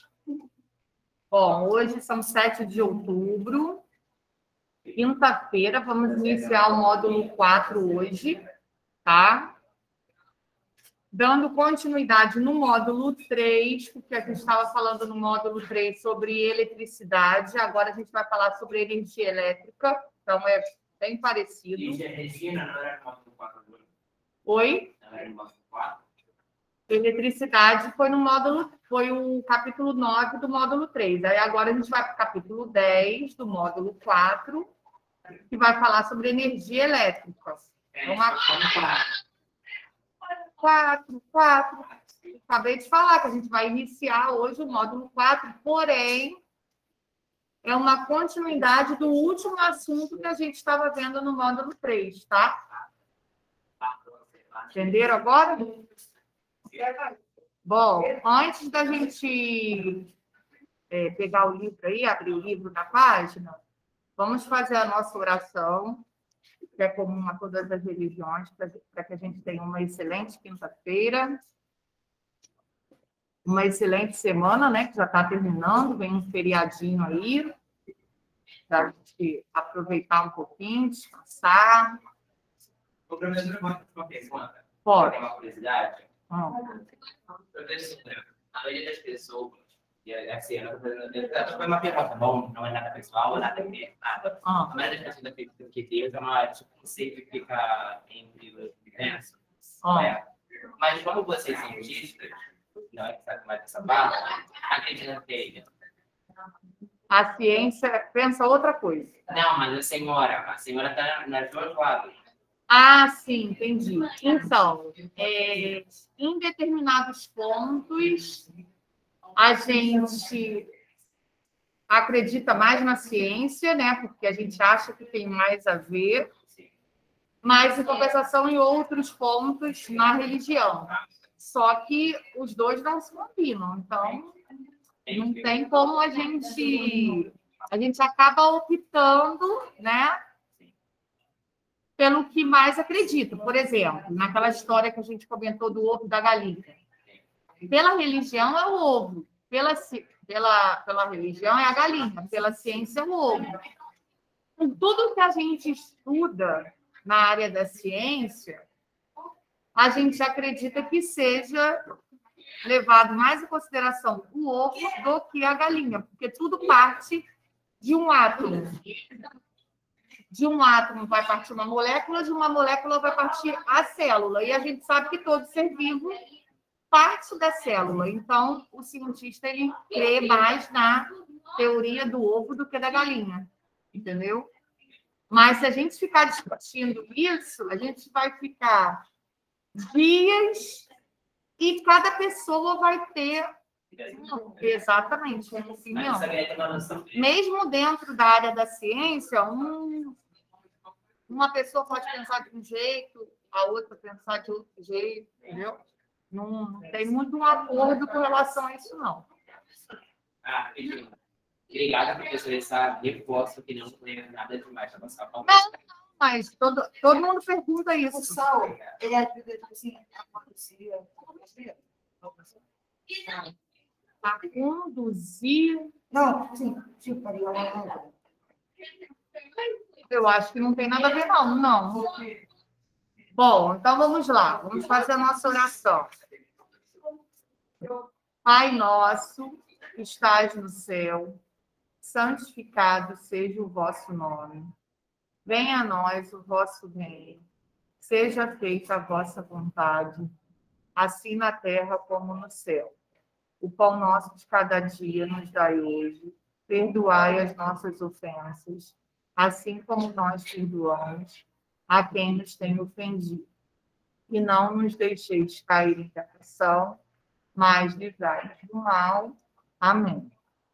Bom, hoje são 7 de outubro, quinta-feira, vamos iniciar o módulo 4 hoje, tá? Dando continuidade no módulo 3, porque a gente estava falando no módulo 3 sobre eletricidade, agora a gente vai falar sobre energia elétrica, então é bem parecido. Regina não era no módulo 4 agora? Oi? Não era no módulo 4? Eletricidade foi no módulo, foi o capítulo 9 do módulo 3. Aí agora a gente vai para o capítulo 10 do módulo 4, que vai falar sobre energia elétrica. É, Uma- vamos lá. 4, 4. Acabei de falar que a gente vai iniciar hoje o módulo 4, porém, é uma continuidade do último assunto que a gente estava vendo no módulo 3, tá? Entenderam agora? Bom, antes da gente é, pegar o livro aí, abrir o livro na página, vamos fazer a nossa oração, que é comum a todas as religiões, para que a gente tenha uma excelente quinta-feira, uma excelente semana, né? Que já está terminando, vem um feriadinho aí, para a gente aproveitar um pouquinho, descansar. Ô, professor, uma uma pergunta. Pode. Uma curiosidade. Ah, Professor, a maioria das pessoas, e assim, eu fazendo- foi uma pergunta, bom, não é nada pessoal, nada ver, nada. ah, A maioria das pessoas acreditam que Deus é uma, tipo, um ser que fica entre os diversos. ah. né? Mas como vocês cientistas, não é que que ele. A ciência pensa outra coisa. Não, mas a senhora, a senhora está nas duas lados. Ah, sim, entendi. Então, é, em determinados pontos, a gente acredita mais na ciência, né? Porque a gente acha que tem mais a ver, mas, em compensação, em outros pontos, na religião. Só que os dois não se combinam. Então, não tem como a gente. A gente acaba optando, né? Pelo que mais acredita. Por exemplo, naquela história que a gente comentou do ovo da galinha. Pela religião é o ovo, pela, pela, pela religião é a galinha, pela ciência é o ovo. Com tudo que a gente estuda na área da ciência, a gente acredita que seja levado mais em consideração o ovo do que a galinha, porque tudo parte de um átomo. De um átomo vai partir uma molécula, de uma molécula vai partir a célula. E a gente sabe que todo ser vivo parte da célula. Então, o cientista ele crê mais na teoria do ovo do que da galinha. Entendeu? Mas se a gente ficar discutindo isso, a gente vai ficar dias e cada pessoa vai ter exatamente disso. Mesmo dentro da área da ciência, um- uma pessoa pode pensar de um jeito, a outra pensar de outro jeito, entendeu? Não, não tem muito um acordo com relação a isso, não. Ah. Obrigada, professor. Essa reforço que não tem nada demais para passar para Não, Mas todo, todo mundo pergunta isso. Sal, ele é tipo assim. A conduzir, Não, sim, tipo, ali, eu acho que não tem nada a ver, não. Não. Bom, então vamos lá. Vamos fazer a nossa oração. Pai nosso, que estás no céu, santificado seja o vosso nome. Venha a nós o vosso reino. Seja feita a vossa vontade, assim na terra como no céu. O pão nosso de cada dia nos dai hoje. Perdoai as nossas ofensas, assim como nós perdoamos a quem nos tem ofendido. E não nos deixeis cair em tentação, mas livrai-nos do mal. Amém.